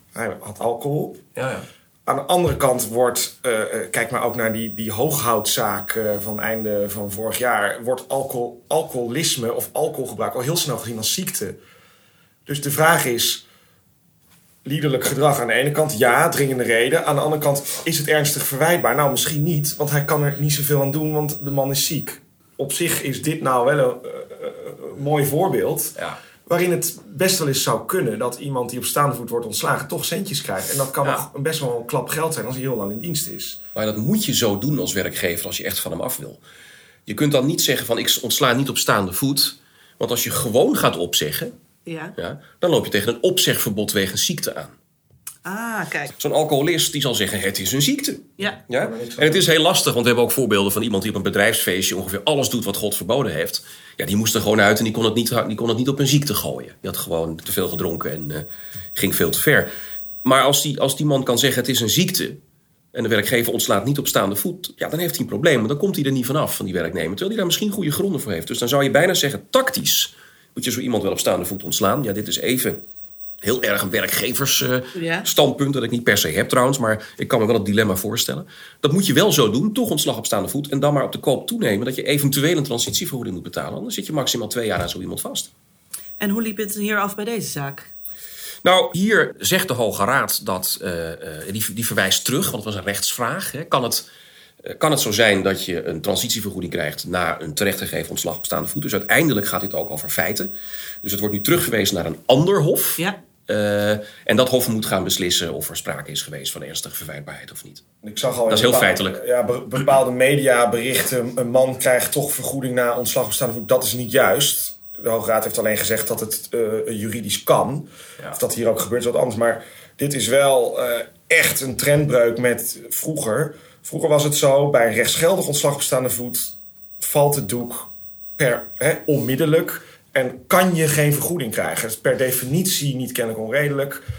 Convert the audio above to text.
Hij had alcohol. Ja, ja. Aan de andere kant wordt, eh, eh, kijk maar ook naar die, die hooghoutzaak eh, van einde van vorig jaar, wordt alcohol, alcoholisme of alcoholgebruik al heel snel gezien als ziekte. Dus de vraag is, liederlijk gedrag aan de ene kant, ja, dringende reden. Aan de andere kant, is het ernstig verwijtbaar? Nou, misschien niet, want hij kan er niet zoveel aan doen, want de man is ziek. Op zich is dit nou wel een, een mooi voorbeeld. Ja. Waarin het best wel eens zou kunnen dat iemand die op staande voet wordt ontslagen toch centjes krijgt. En dat kan Ja. nog een best wel een klap geld zijn als hij heel lang in dienst is. Maar dat moet je zo doen als werkgever als je echt van hem af wil. Je kunt dan niet zeggen van ik ontsla niet op staande voet. Want als je gewoon gaat opzeggen, Ja. ja, dan loop je tegen een opzegverbod wegens ziekte aan. Ah, kijk. Zo'n alcoholist die zal zeggen het is een ziekte. Ja. Ja? En het is heel lastig, want we hebben ook voorbeelden van iemand die op een bedrijfsfeestje ongeveer alles doet wat God verboden heeft. Ja, die moest er gewoon uit en die kon het niet, die kon het niet op een ziekte gooien. Die had gewoon te veel gedronken en eh, ging veel te ver. Maar als die, als die man kan zeggen het is een ziekte en de werkgever ontslaat niet op staande voet, ja, dan heeft hij een probleem. Want dan komt hij er niet vanaf van die werknemer. Terwijl hij daar misschien goede gronden voor heeft. Dus dan zou je bijna zeggen, tactisch moet je zo iemand wel op staande voet ontslaan. Ja, dit is even heel erg een werkgeversstandpunt. Ja. standpunt dat ik niet per se heb trouwens, maar ik kan me wel het dilemma voorstellen. Dat moet je wel zo doen, toch ontslag op staande voet. En dan maar op de koop toenemen dat je eventueel een transitievergoeding moet betalen. Anders zit je maximaal twee jaar aan zo iemand vast. En hoe liep het hier af bij deze zaak? Nou, hier zegt de Hoge Raad dat, eh, eh, die, die verwijst terug, want het was een rechtsvraag. Hè. Kan, het, kan het zo zijn dat je een transitievergoeding krijgt na een terechtgegeven ontslag op staande voet? Dus uiteindelijk gaat dit ook over feiten. Dus het wordt nu teruggewezen naar een ander hof. Ja. Eh, en dat Hof moet gaan beslissen of er sprake is geweest van ernstige verwijtbaarheid of niet. Ik zag al Dat is heel bepaalde- feitelijk. Ja, be- bepaalde media berichten. Een man krijgt toch vergoeding na ontslag bestaande voet. Dat is niet juist. De Hoge Raad heeft alleen gezegd dat het eh, juridisch kan. Ja. Of dat hier ook gebeurt, is wat anders. Maar dit is wel eh, echt een trendbreuk met vroeger. Vroeger was het zo, bij een rechtsgeldig ontslag bestaande voet... valt het doek per, hè, onmiddellijk en kan je geen vergoeding krijgen. Dat is per definitie niet kennelijk onredelijk.